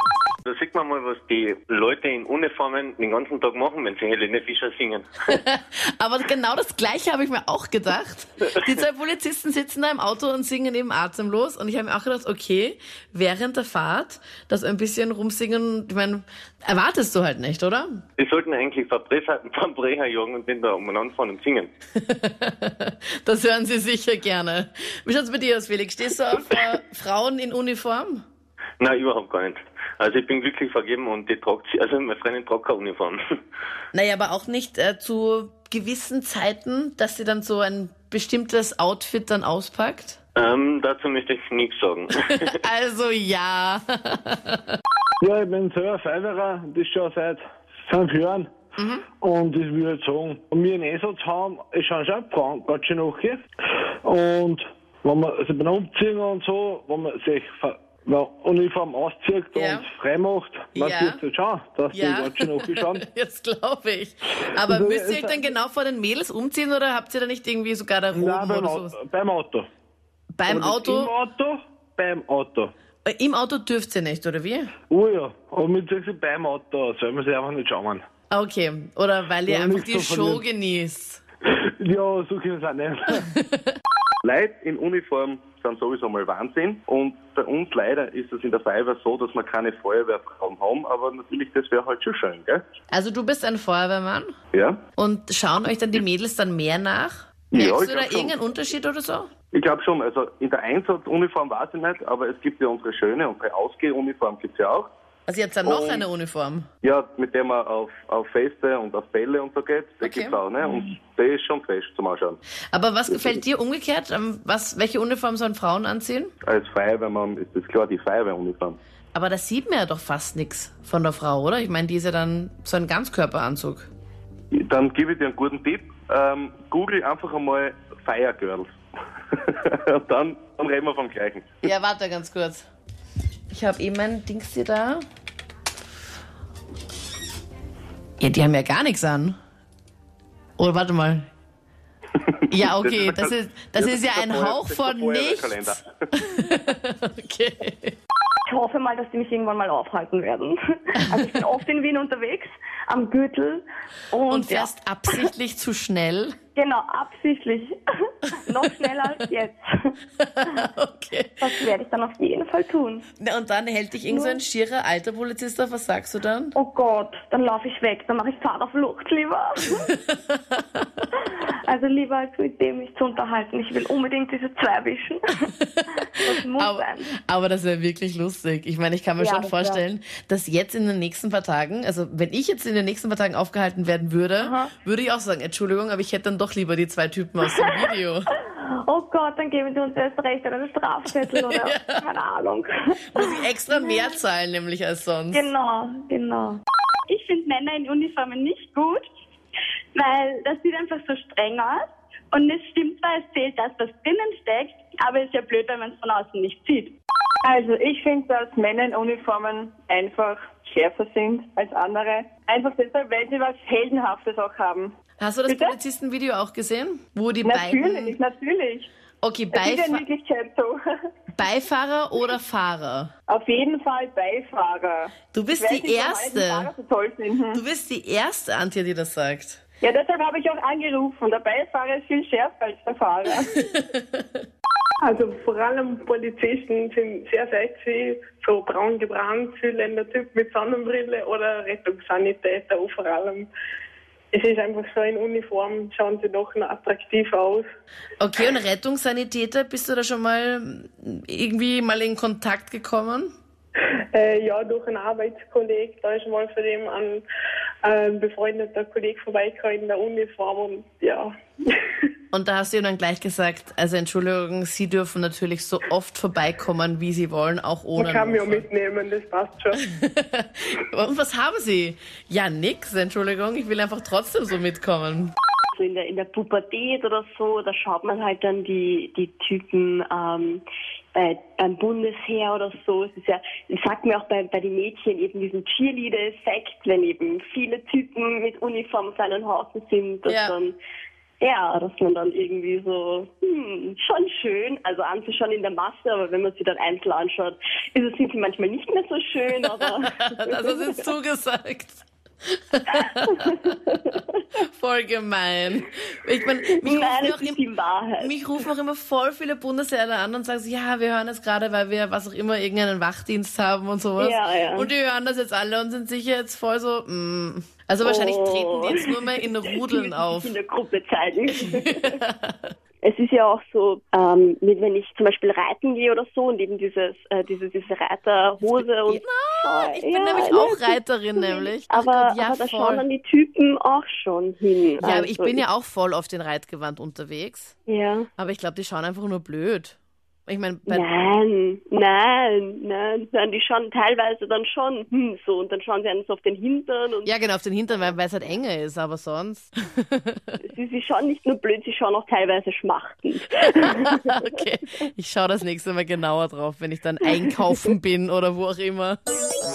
Da sieht man mal, was die Leute in Uniformen den ganzen Tag machen, wenn sie Helene Fischer singen. Aber genau das Gleiche habe ich mir auch gedacht. Die zwei Polizisten sitzen da im Auto und singen eben atemlos. Und ich habe mir auch gedacht, okay, während der Fahrt das ein bisschen rumsingen, ich meine, erwartest du halt nicht, oder? Die sollten eigentlich Verbrecher, Verbrecher jagen und den da umeinander fahren und singen. Das hören sie sicher gerne. Wie schaut's bei dir aus, Felix? Stehst du auf äh, Frauen in Uniform? Nein, überhaupt gar nicht. Also ich bin glücklich vergeben und die tragt, sie- also meine Freundin tragt keine Uniform. Naja, aber auch nicht äh, zu gewissen Zeiten, dass sie dann so ein bestimmtes Outfit dann auspackt. Ähm, dazu möchte ich nichts sagen. Also ja. Ja, ich bin selber Feuerwehrer, das schon seit fünf Jahren. Mhm. Und ich würde sagen, um wenn wir einen Einsatz haben, ist schon schon Frauen ganz schön hoch. Und wenn man sich beim Umziehen und so, wenn man sich ver- wenn man Uniform auszieht Ja. und frei macht, man Ja. sieht das schon, dass die ganz schön hoch schauen. Jetzt glaube ich. Aber Also, müsst ihr euch es- dann genau vor den Mädels umziehen oder habt ihr da nicht irgendwie so Garderoben Nein, beim, oder Au- sowas? beim Auto. Beim Aber das Im Auto, Auto? Beim Auto. äh, im Auto dürft ihr nicht, oder wie? Oh ja, aber mit sich beim Auto aus, weil man sich einfach nicht schauen. Ah, Okay, oder weil ihr Ja, einfach nichts die zu Show verlieren. genießt. Ja, so können sie auch nicht. Leute in Uniform sind sowieso mal Wahnsinn und bei uns leider ist es in der Feuerwehr so, dass wir keine Feuerwehrfrauen haben, aber natürlich, das wäre halt schon schön, gell? Also du bist ein Feuerwehrmann Ja. und schauen euch dann die Mädels dann mehr nach? Ja, Merkst ich du da glaub schon. irgendeinen Unterschied oder so? Ich glaube schon, also in der Einsatzuniform weiß ich nicht, aber es gibt ja unsere schöne, unsere Ausgehuniform gibt es ja auch. Also ihr habt dann noch Und- eine Uniform. Ja, mit der man auf, auf Feste und auf Bälle und so geht, die Okay. gibt's auch, ne? Und die ist schon fresh zum Anschauen. Aber was gefällt dir umgekehrt? Ähm, Was, welche Uniform sollen Frauen anziehen? Als Feuerwehrmann ist das klar die Feuerwehruniform. Aber da sieht man ja doch fast nichts von der Frau, oder? Ich meine, die ist ja dann so ein Ganzkörperanzug. Dann gebe ich dir einen guten Tipp. Ähm, Google einfach einmal Fire Girls. Und dann, dann reden wir vom gleichen. Ja, warte ganz kurz. Ich habe eben mein Dings hier da. Ja, die haben ja gar nichts an. Oh, warte mal. Ja, okay, das ist, das ist ja ein Feuer- Hauch das ist von der Feuerwehrkalender. nichts. Okay. Ich hoffe mal, dass die mich irgendwann mal aufhalten werden. Also ich bin oft in Wien unterwegs, am Gürtel. Und, Und fährst absichtlich zu schnell. ja, genau, absichtlich. Noch schneller als jetzt. Okay. Das werde ich dann auf jeden Fall tun. Na, Und dann hält dich irgend so ein schierer alter Polizist auf. Was sagst du dann? Oh Gott, dann laufe ich weg, dann mache ich Fahrt auf Flucht lieber. Also lieber als mit dem mich zu unterhalten. Ich will unbedingt diese zwei wischen. Das muss Aber, sein. aber das wäre wirklich lustig. Ich meine, ich kann mir Ja, schon das wär- vorstellen, dass jetzt in den nächsten paar Tagen, also wenn ich jetzt in den nächsten paar Tagen aufgehalten werden würde, Aha. würde ich auch sagen, Entschuldigung, aber ich hätte dann doch lieber die zwei Typen aus dem Video. Oh Gott, dann geben sie uns erst recht oder einen Strafzettel oder keine Ahnung. Muss ich extra mehr zahlen nämlich als sonst. Genau, genau. Ich finde Männer in Uniformen nicht gut, weil das sieht einfach so streng aus. Und es stimmt zwar, es zählt das, was drinnen steckt, aber es ist ja blöd, wenn man es von außen nicht sieht. Also ich finde, dass Männer in Uniformen einfach schärfer sind als andere. Einfach deshalb, weil sie was Heldenhaftes auch haben. Hast du das Bitte? Polizistenvideo auch gesehen? Wo die Natürlich, beiden... natürlich. Okay, Das ist ja in Beifa Wirklichkeit so. Beifahrer oder Fahrer? Auf jeden Fall Beifahrer. Du bist Weil die sie normalen Erste. Fahrer so toll finden. Du bist die Erste, Antje, die das sagt. Ja, deshalb habe ich auch angerufen. Der Beifahrer ist viel schärfer als der Fahrer. Also vor allem Polizisten sind sehr sexy, so braun gebrannt, Südländer Typ mit Sonnenbrille oder Rettungssanitäter auch vor allem. Es ist einfach so in Uniform, schauen sie doch noch attraktiv aus. Okay, und Rettungssanitäter, bist du da schon mal irgendwie mal in Kontakt gekommen? Äh, ja, durch einen Arbeitskollegen, da ist mal von dem ein äh, befreundeter Kollege vorbeigekommen in der Uniform und ja. Und da hast du ihm dann gleich gesagt, also Entschuldigung, Sie dürfen natürlich so oft vorbeikommen, wie Sie wollen, auch ohne. Man kann um- mich auch Notfall. mitnehmen, das passt schon. Und was haben Sie? Ja, nix, Entschuldigung, ich will einfach trotzdem so mitkommen. so in der, in der Pubertät oder so, da schaut man halt dann die, die Typen ähm, bei, beim Bundesheer oder so. Es ist ja, das sagt mir auch bei, bei den Mädchen eben diesen Cheerleader-Effekt, wenn eben viele Typen mit Uniform auf einem Haufen sind, dass Ja. dann ja, dass man dann irgendwie so, hm, schon schön, also anzuschauen in der Masse, aber wenn man sie dann einzeln anschaut, ist es, sind sie manchmal nicht mehr so schön, aber Das hast du jetzt zugesagt. Voll gemein. Ich meine, mich, nein, rufen das auch ist im, die Wahrheit. mich rufen auch immer voll viele Bundesländer an und sagen so, ja, wir hören jetzt gerade, weil wir was auch immer, irgendeinen Wachdienst haben und sowas. Ja, ja. Und die hören das jetzt alle und sind sicher jetzt voll so, mm. Also wahrscheinlich Oh. treten die jetzt nur mehr in Rudeln auf. in der Gruppe zeigen. es ist ja auch so, ähm, mit- wenn ich zum Beispiel reiten gehe oder so und eben dieses, äh, diese, diese Reiterhose und. Na, ich bin Ja, nämlich ja, auch das ist- Reiterin, nämlich. Ach Aber, Gott, ja, aber da voll. schauen dann die Typen auch schon hin. Ja, aber ich bin ja auch. auch voll auf den Reitgewand unterwegs. Ja. Aber ich glaube, die schauen einfach nur blöd. Ich meine, bei Nein, nein, nein, nein, die schauen teilweise dann schon hm, so und dann schauen sie einen so auf den Hintern und Ja, genau, auf den Hintern, weil weil es halt enger ist, aber sonst. sie, sie schauen nicht nur blöd, sie schauen auch teilweise schmachtend. okay, ich schaue das nächste Mal genauer drauf, wenn ich dann einkaufen bin oder wo auch immer.